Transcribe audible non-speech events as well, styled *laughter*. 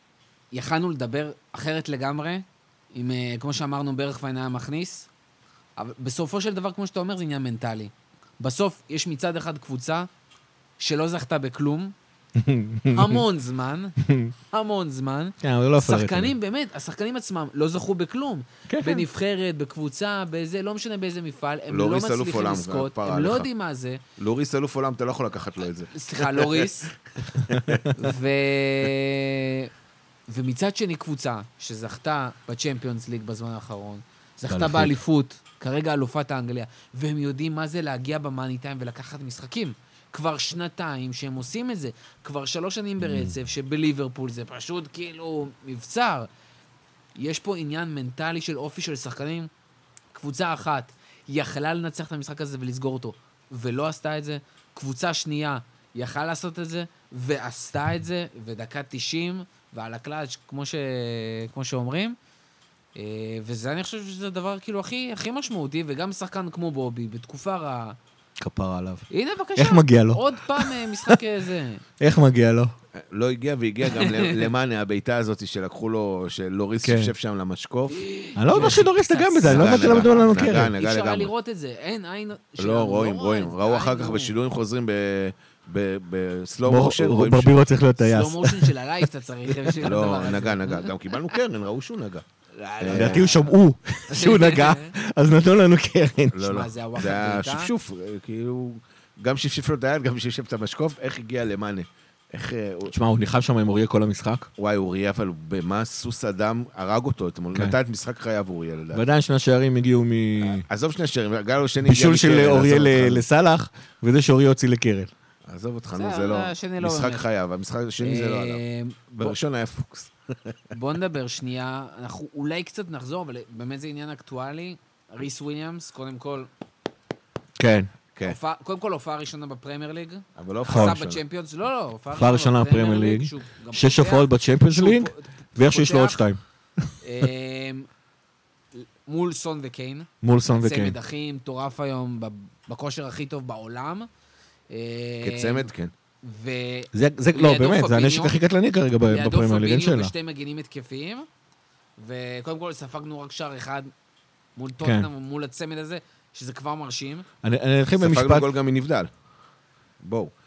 יכלנו לדבר אחרת לגמרי, עם, אה, כמו שאמרנו, ברכפיין היה מכניס, אבל בסופו של דבר, כמו שאתה אומר, זה עניין מנטלי. בסוף יש מצד אחד קבוצה שלא זכתה בכלום, המון זמן, המון זמן. כן, אבל לא שחקנים, באמת, השחקנים עצמם לא זכו בכלום. בנבחרת, בקבוצה, באיזה, לא משנה באיזה מפעל, הם לא לוריס אלוף מצליחים עולם, לזכות, כפרה הם לא עליך. יודעים מה זה. לוריס אלוף עולם, אתה לא לא יכול לקחת לו את זה. סליחה, לוריס. ו... ומצד שני קבוצה שזכתה בצ'מפיונס ליג בזמן האחרון, זכתה באליפות. באליפות, כרגע אלופת האנגליה, והם יודעים מה זה להגיע במאני טיים ולקחת משחקים. כבר שנתיים שהם עושים את זה, כבר שלוש שנים ברצף, שבליברפול זה פשוט כאילו מבצר. יש פה עניין מנטלי של אופי של שחקנים. קבוצה אחת יכלה לנצח את המשחק הזה ולסגור אותו, ולא עשתה את זה. קבוצה שנייה יכלה לעשות את זה, ועשתה את זה, ודקה 90, ועל הקלאץ', כמו, ש... כמו שאומרים. אה, וזה, אני חושב שזה הדבר כאילו הכי, הכי משמעותי, וגם שחקן כמו בובי, בתקופה רעה. כפרה עליו. הנה, בבקשה. איך מגיע לו? עוד פעם אה, משחק אה, זה. איך מגיע לו? לא הגיע, והגיע גם ל- *laughs* למאנה, הבעיטה הזאת שלקחו לו, שלוריס כן. יושב שם למשקוף. אני לא יודע שנוריס נגע בזה, אני לא נגע, הבנתי למה נגע, דומה לנו נגע, קרן. *laughs* אי נגע אפשר היה לגמרי. לראות את זה. אין עין... שלנו, לא, רואים, רואים. את זה, ראו אחר עין כך לא- בשידורים חוזרים ב- ב- בסלואו מושן. רואים ש- ברבירו צריך להיות טייס. סלום מושן של הלייב אתה צריך אה, בשביל הדבר לא, אה, הזה. אה, לא. נגע, נגע. גם קיבלנו קרן, ראו שהוא נגע. לדעתי הוא *laughs* שמעו שהוא נגע, אז נתנו לנו קרן. לא, שמע, לא. זה הוואחד זה היה בעיטה. שפשוף, אה, כאילו... גם שפשף לו את היד, גם שפשף את המשקוף, איך הגיע למאנה? איך... אה, הוא- תשמע, הוא נלחם שם עם אוריה כל המשחק, וואי, אוריה, אבל במה סוס אדם הרג אותו אתמול? כן. נתן את משחק חייו, אוריה, לדעתי. ועדיין שני השערים הגיעו אה. עזוב שני שערים, הגל השני... מבישול הגיע של מקרן, אוריה עזוב ל- אותך. לסאלח, וזה שאוריה הוציא לקרן. עזוב אותך, נו, זה, זה לא... השני לא משחק באמת. חייו, המשחק השני זה לא עליו. אה, בוא- בראשון היה פוקס. בוא נדבר שנייה, אנחנו אולי קצת נחזור, אבל באמת זה עניין אקטואלי. ריס וויליאמס, קודם כל, כן. כן, הופעה- קודם כל הופעה ראשונה בפרמייר ליג. אבל לא עשה הופעה ראשונה. בצ'מפיונס, לא, לא, הופעה ראשונה בפרמייר ליג, שהוא גם שש פותח, הופעות בצ'מפיונס שהוא ליג, פו- ואיכשהו יש לו עוד פותח, שתיים. אה, מול סון וקיין. מול סון וקיין. צמד הכי מטורף היום, ב- בכושר הכי טוב בעולם. אה, כצמד, כן. ו... זה, זה, לא, לידו באמת, זה הנשק פביניו. הכי קטלני כרגע ב- לידו בפרמייר ליג, אה, אין פביניו שאלה. ושתי מגינים התקפיים, וקודם כל ספגנו רק שער אחד מול כן. טוטנאם, מול הצמד הזה, שזה כבר מרשים. אני אני אתחיל ספגנו במשפט... גול גם מנבדל. בואו.